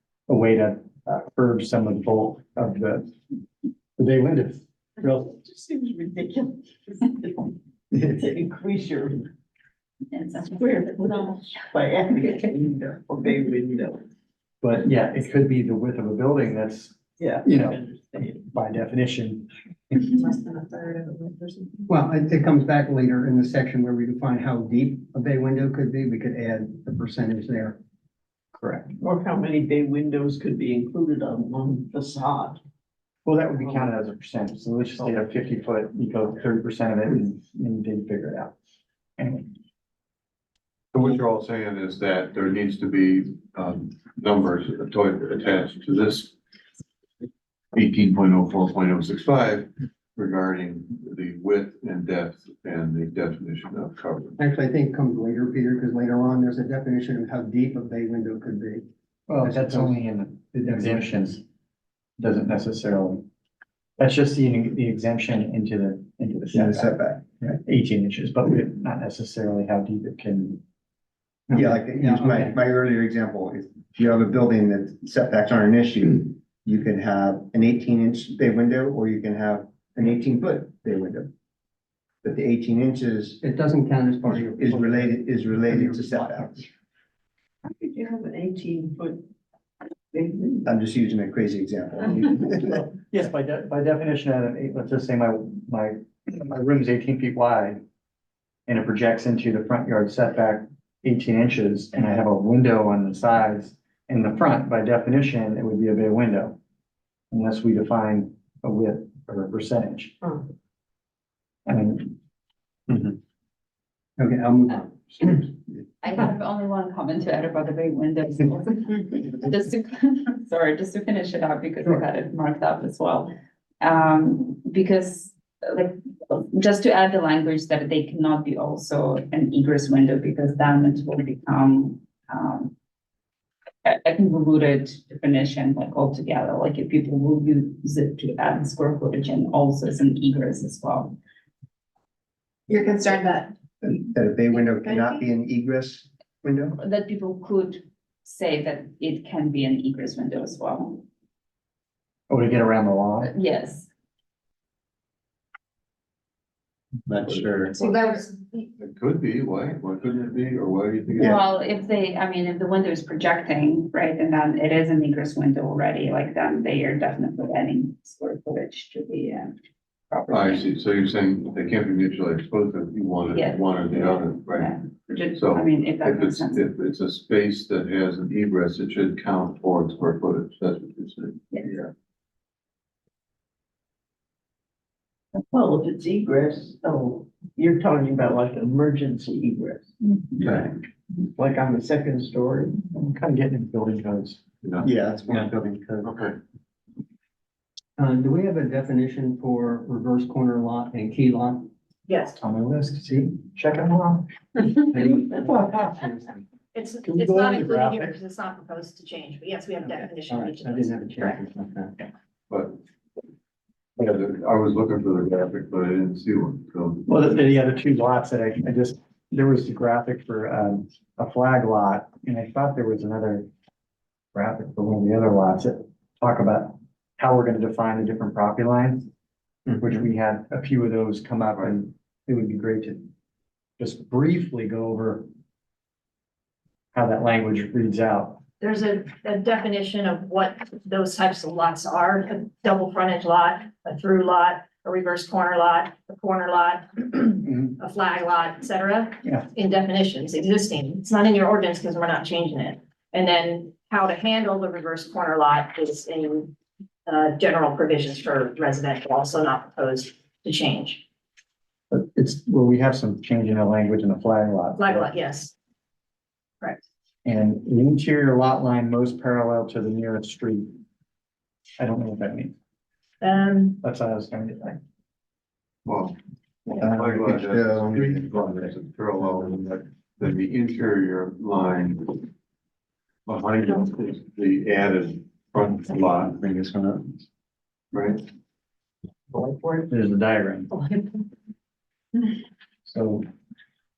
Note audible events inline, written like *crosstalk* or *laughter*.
a way to uh, curb some of the bulk of the, the day windows. *laughs* Real, It just seems ridiculous to increase your square footage by adding a window, a bay window. but yeah, it could be the width of a building that's Yeah. You I know. understand. by definition. Less than a third of a width or something. Well, it, it comes back later in the section where we define how deep a bay window could be. We could add the percentage there. Correct. Or how many bay windows could be included on one facade? Well, that would be counted as a percentage. So let's just say a fifty foot, you go thirty percent of it and and you didn't figure it out. Anyway, So what you're all saying is that there needs to be, um, numbers atta- attached to this eighteen point oh four point oh six five regarding the width and depth and the definition of cover. Actually, I think it comes later, Peter, because later on, there's a definition of how deep a bay window could be. well, that's only in the exemptions. Doesn't necessarily, that's just the, the exemption into the, into the setback. setback. eighteen inches, but we not necessarily how deep it can. Yeah, like, use my, my earlier example, if you have a building that setbacks aren't an issue, you can have an eighteen inch bay window, or you can have an eighteen foot bay window. But the eighteen inches It doesn't count as part of your. is related, is related to setbacks. How could you have an eighteen foot bay window? I'm just using a crazy example. *laughs* Yes, by de- by definition, at an eight, let's just say my, my, my room's eighteen feet wide. And it projects into the front yard setback eighteen inches, and I have a window on the sides. In the front, by definition, it would be a bay window. Unless we define a width or a percentage. Huh. I mean, Okay, I'll move on. I have only one comment to add about the bay windows. Just to, *laughs* sorry, just to finish it up because I got it marked up as well. Um, because like, just to add the language that they cannot be also an egress window because then it will become, um, a a convoluted definition like altogether, like if people will use it to add square footage and also as an egress as well. You're concerned that, That a bay window cannot be an egress window? that people could say that it can be an egress window as well. or to get around the law. But Yes, Not sure. so that was, It could be, why, why couldn't it be, or why do you think? it- well, if they, I mean, if the window is projecting, right, and then it is an egress window already, like then they are definitely adding square footage to the uh. Oh, I property. see, so you're saying they can't be mutually exclusive, you want Yeah. it, one or the other, right? Yeah. Just- So, I mean, if that If makes it's, sense, if it's a space that has an egress, it should count towards square footage, that's what you're saying. Yes. Yeah. Well, if it's egress, oh, you're talking about like an emergency egress, Yeah. like on the second story. I'm kind of getting into building codes. Yeah. Yeah, it's one building code. Okay. Uh, do we have a definition for reverse corner lot and key lot? yes, It's on my list, see, check them *laughs* out. Seriously. it's, it's Can we go not into included here graphic? because it's not proposed to change, but yes, we have a Okay, definition. All of right, each I of didn't those. have a check. Okay. But, yeah, the- I was looking for the graphic, but I didn't see one, so. Well, the, the other two lots that I, I just, there was the graphic for, um, a flag lot, and I thought there was another graphic for one of the other lots that talk about how we're gonna define the different property lines, which Mm-hmm. we had a few of those come up, and it would be great to just briefly go over how that language reads out. There's a, a definition of what those types of lots are, a double frontage lot, a through lot, a reverse corner lot, a corner lot, a flag lot, et cetera. Yeah. In definitions existing, it's not in your ordinance because we're not changing it. And then how to handle the reverse corner lot is in uh, general provisions for residential, also not proposed to change. But it's, well, we have some change in the language in the flag lot. Flag lot, yes. And the interior lot line most parallel to the nearest street. I don't know what that means. Um, That's what I was trying to think. Well. Yeah. I'm glad that's Yeah. street frontage is Parallel, and that, then the interior line behind it is the added front lot, Bring this one up. right? There's the diagram. So